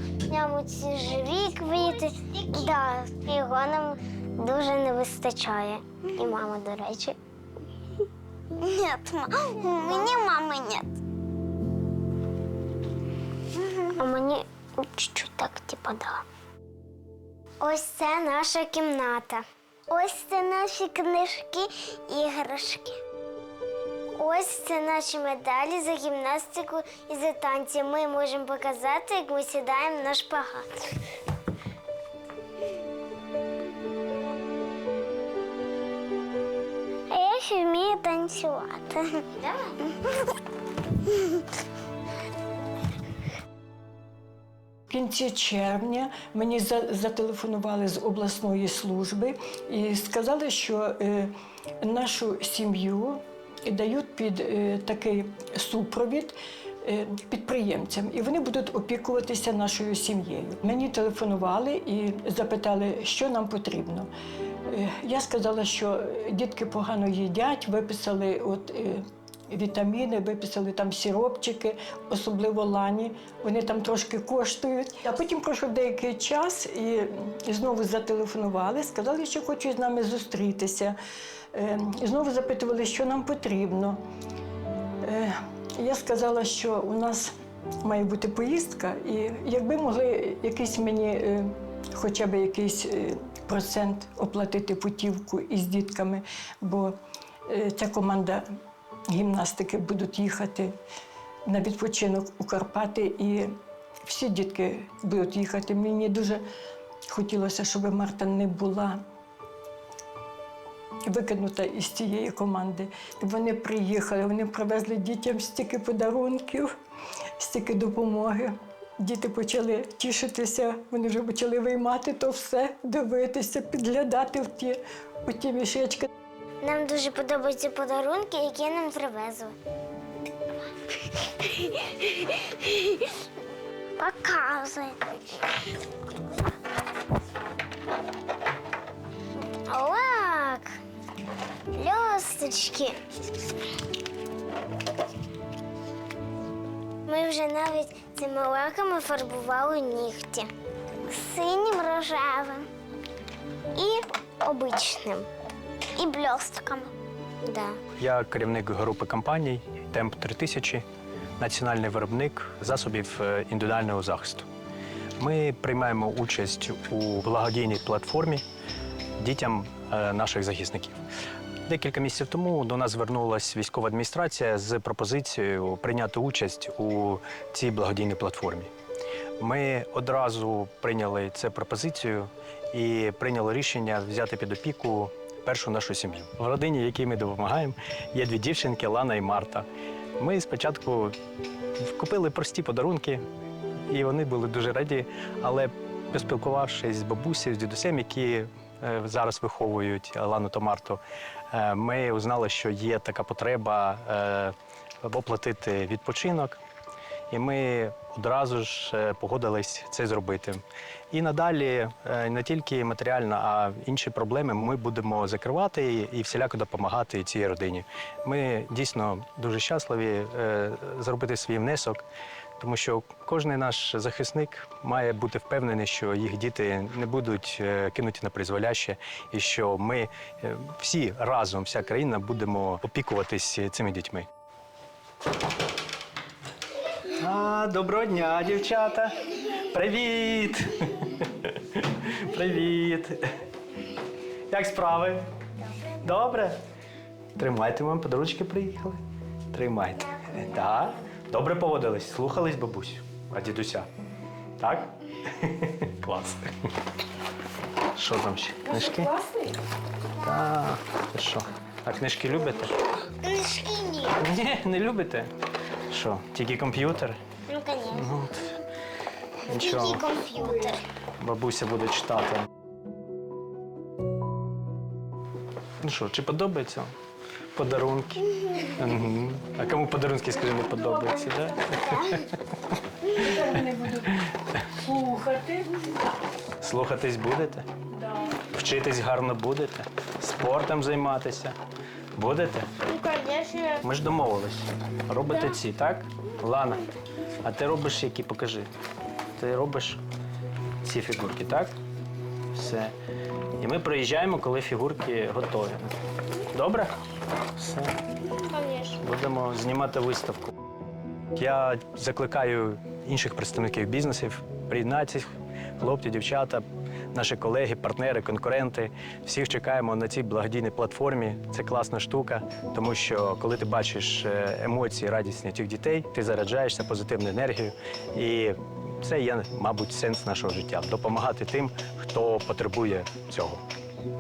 в ньому ці живі квіти. Да, його нам дуже не вистачає. І мама, до речі. Ні, мені мами нет. А мені чуть-чуть так, типу, да. Ось це наша кімната. Ось це наші книжки, іграшки. Ось це наші медалі за гімнастику і за танці. Ми можемо показати, як ми сідаємо на шпагат. Ще вмію танцювати. В кінці червня мені за- зателефонували з обласної служби і сказали, що е, нашу сім'ю дають під е, такий супровід е, підприємцям, і вони будуть опікуватися нашою сім'єю. Мені телефонували і запитали, що нам потрібно. Я сказала, що дітки погано їдять, виписали от. е, вітаміни, виписали там сіропчики, особливо лані. Вони там трошки коштують. А потім пройшов деякий час і знову зателефонували, сказали, що хочуть з нами зустрітися. Е, І знову запитували, що нам потрібно. Е, Я сказала, що у нас має бути поїздка, і якби могли якийсь мені хоча б якийсь процент оплатити путівку із дітками, бо е, ця команда гімнастики будуть їхати на відпочинок у Карпати, і всі дітки будуть їхати. Мені дуже хотілося, щоб Марта не була викинута із цієї команди. Вони приїхали, вони привезли дітям стільки подарунків, стільки допомоги. Діти почали тішитися, вони вже почали виймати то все, дивитися, підглядати в ті, у ті мішечки. Нам дуже подобаються подарунки, які нам привезли. Показуй. Лак. Льосточки. Ми вже навіть цими лаками фарбували нігті. Синім рожевим і обичним. І блістками. Да. Я керівник групи компаній Темп 3000, національний виробник засобів е, індивідуального захисту. Ми приймаємо участь у благодійній платформі дітям е, наших захисників. Декілька місяців тому до нас звернулася військова адміністрація з пропозицією прийняти участь у цій благодійній платформі. Ми одразу прийняли цю пропозицію і прийняли рішення взяти під опіку першу нашу сім'ю. В родині, якій ми допомагаємо, є дві дівчинки Лана і Марта. Ми спочатку купили прості подарунки, і вони були дуже раді. Але поспілкувавшись з бабусею, з дідусем, які зараз виховують Лану та Марту, е, ми узнали, що є така потреба е, оплатити відпочинок. І ми одразу ж е, погодились це зробити. І надалі е, не тільки матеріально, а інші проблеми ми будемо закривати і- всіляко допомагати цій родині. Ми дійсно дуже щасливі е, зробити свій внесок, тому що кожен наш захисник має бути впевнений, що їх діти не будуть е, кинуті на призволяще, і що ми е, всі разом, вся країна, будемо опікуватись цими дітьми. А, доброго дня, дівчата. Привіт. Привіт. Як справи? Добре? Тримайте, вам подарунки приїхали. Тримайте. Так. Добре поводились, слухались бабусю, а дідуся. Так? Клас. Що там ще? Книжки? Так. Ти що? А книжки любите? Книжки ні. Ні, не любите. Що, тільки комп'ютер? Ну, звісно. Ну, от. Нічого, Тільки комп'ютер. бабуся буде читати. Ну що, чи подобається? Подарунки. Мгм. А кому подарунки, скажи, не подобаються, так? Тепер слухати. Слухатись будете? Вчитись гарно будете? Спортом займатися? Будете? Ну, звісно. Ми ж домовились. Робите ці, так? Лана, а ти робиш які? Покажи. Ти робиш ці фігурки, так? Все. І ми приїжджаємо, коли фігурки готові. Добре? Все. Будемо знімати виставку. Я закликаю інших представників бізнесів приєднатися, хлопці, дівчата, наші колеги, партнери, конкуренти. Всіх чекаємо на цій благодійній платформі. Це класна штука, тому що коли ти бачиш е, емоції радісні тих дітей, ти заряджаєшся позитивною енергією. І це є, мабуть, сенс нашого життя допомагати тим, хто потребує цього.